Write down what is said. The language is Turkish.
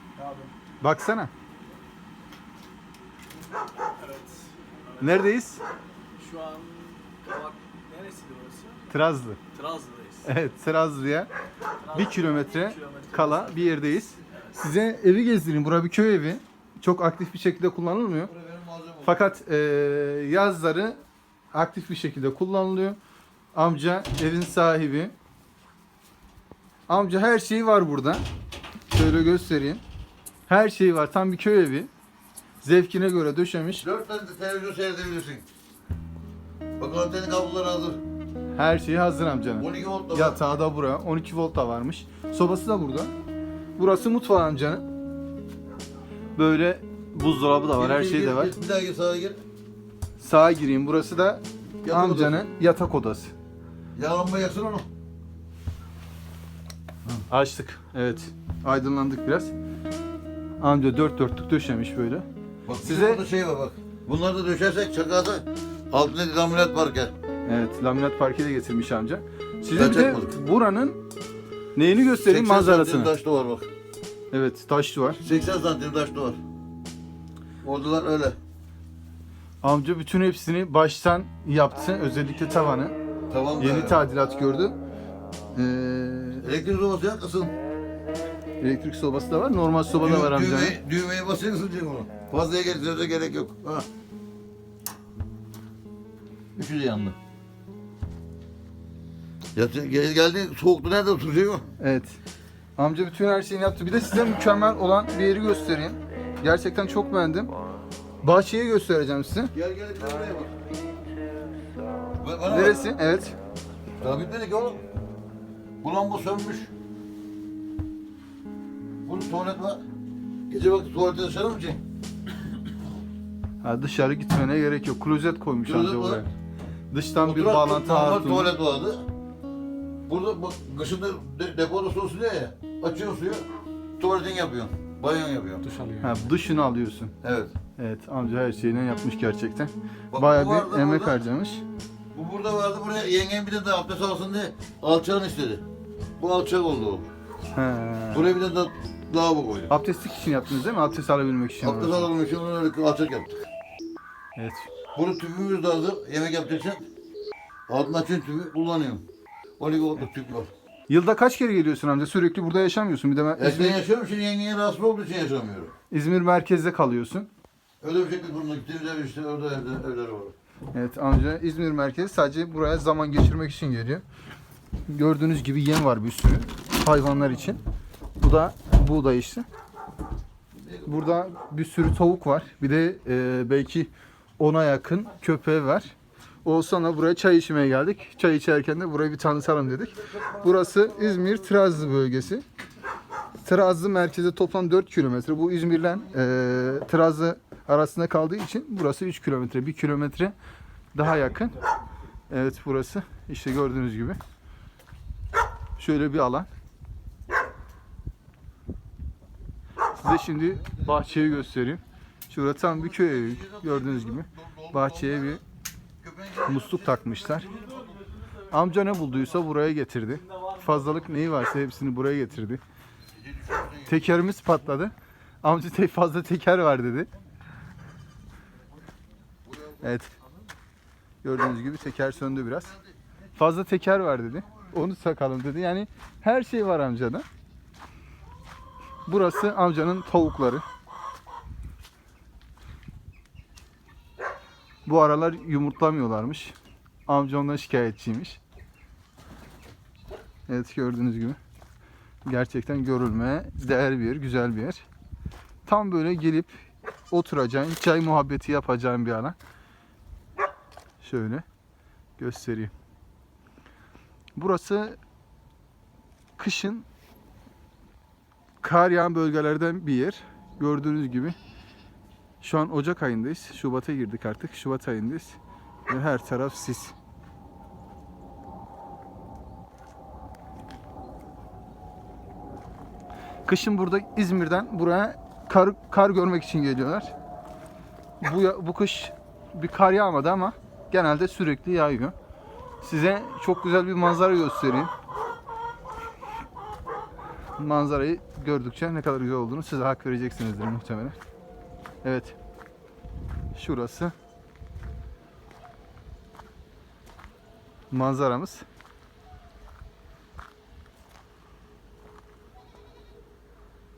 baksana. Evet. Neredeyiz? Şu an Kavak neresiydi orası? Trazlı. Trabzon'dayız. Evet Trazlı'ya bir kilometre kilometre kala bir yerdeyiz. Size evi gezdireyim. Bura bir köy evi. Çok aktif bir şekilde kullanılmıyor. Fakat e, yazları aktif bir şekilde kullanılıyor. Amca evin sahibi. Amca her şeyi var burada. Şöyle göstereyim. Her şeyi var. Tam bir köy evi. Zevkine göre döşemiş. Dört tane de televizyon seyredebilirsin. Bak antenin kabloları hazır. Her şeyi hazır amcanın. 12 volt da var. Yatağı da bura. 12 volt da varmış. Sobası da burada. Burası mutfağı amcanın. Böyle buzdolabı da var. Her şey de var. Bir daha gir sağa gir. Sağa gireyim. Burası da Yatak amcanın yatak odası. Yağlanma yaksın onu. Açtık. Evet. Aydınlandık biraz. Amca dört dörtlük döşemiş böyle. Bak Size- Size... burada şey var bak. Bunları da döşersek çakada altında laminat var gel. Evet. Laminat parke de getirmiş amca. Size bir de çakmadım. buranın neyini göstereyim 80 santim manzarasını. taş duvar bak. Evet. Taş var. 80 santim taş duvar. Oradalar öyle. Amca bütün hepsini baştan yaptı. Özellikle tavanı. Tamam Yeni tadilat gördü. Ee, Elektrik sobası yak ısın. elektrik sobası da var. Normal soba da var amcanın. Düğmeyi, düğmeyi basıyor ısınacak onu. Fazlaya getirmemize gerek yok. Ha. Üçü de yandı. Ya gel geldi soğuktu nerede oturacak o? Evet. Amca bütün her şeyini yaptı. Bir de size mükemmel olan bir yeri göstereyim. Gerçekten çok beğendim. Bahçeyi göstereceğim size. Gel gel bir de buraya bak. Ba- Bana Neresi? Evet. Bak. Daha bitmedi ki oğlum. Bu lamba sönmüş. Bunun tuvalet var. Gece vakti tuvalete dışarı mı çek? Ha, dışarı gitmene gerek yok. Klozet koymuş Klozet amca var. buraya. Dıştan bir Oturak- bağlantı normal hatunu. tuvalet vardı. Burada bak kışında de, depoda su oluyor ya. Açıyorsun suyu. Tuvaletin yapıyorsun. Banyon yapıyorsun. Duş alıyor. Ha, dışını alıyorsun. Evet. Evet amca her şeyini yapmış gerçekten. Bak, Bayağı bu bir emek burada. harcamış. Bu burada vardı buraya yengem bir de daha abdest alsın diye alçağını istedi. Bu alçak oldu. He. Buraya bir de da, lavabo koyduk. Abdestlik için yaptınız değil mi? Abdest alabilmek için. Abdest orası. alalım için öyle alçak yaptık. Evet. Bunu tüpümüz de hazır. Yemek yapacaksın. Altına açıyorsun tüpü kullanıyorum. 12 voltluk tüp var. Yılda kaç kere geliyorsun amca? Sürekli burada yaşamıyorsun. Bir de ben Eskiden İzmir, yaşıyorum şimdi yengeye rahatsız olduğu için yaşamıyorum. İzmir merkezde kalıyorsun. Öyle bir şekilde kuruna gittiğimiz ev işte orada evde, evleri var. Evet amca İzmir merkezi sadece buraya zaman geçirmek için geliyor. Gördüğünüz gibi yem var bir sürü hayvanlar için. Bu da buğday işte. Burada bir sürü tavuk var. Bir de e, belki ona yakın köpeği var. O sonra buraya çay içmeye geldik. Çay içerken de burayı bir tanıtalım dedik. Burası İzmir Trazlı bölgesi. Trazlı merkeze toplam 4 kilometre. Bu İzmir'le e, Trazlı arasında kaldığı için burası 3 kilometre. 1 kilometre daha yakın. Evet burası. İşte gördüğünüz gibi. Şöyle bir alan. Size şimdi bahçeyi göstereyim. Şurada tam bir köy evi. Gördüğünüz gibi. Bahçeye bir musluk takmışlar. Amca ne bulduysa buraya getirdi. Fazlalık neyi varsa hepsini buraya getirdi. Tekerimiz patladı. Amca tek fazla teker var dedi. Evet. Gördüğünüz gibi teker söndü biraz. Fazla teker var dedi. Onu takalım dedi. Yani her şey var amcada. Burası amcanın tavukları. Bu aralar yumurtlamıyorlarmış. Amca ondan şikayetçiymiş. Evet gördüğünüz gibi. Gerçekten görülmeye değer bir yer, güzel bir yer. Tam böyle gelip oturacağın, çay muhabbeti yapacağın bir alan. Şöyle göstereyim. Burası kışın kar yağan bölgelerden bir yer. Gördüğünüz gibi şu an Ocak ayındayız. Şubat'a girdik artık. Şubat ayındayız. Ve her taraf sis. Kışın burada İzmir'den buraya kar, kar görmek için geliyorlar. Bu, bu kış bir kar yağmadı ama genelde sürekli yağıyor. Size çok güzel bir manzara göstereyim. manzarayı gördükçe ne kadar güzel olduğunu size hak vereceksinizdir muhtemelen. Evet. Şurası manzaramız.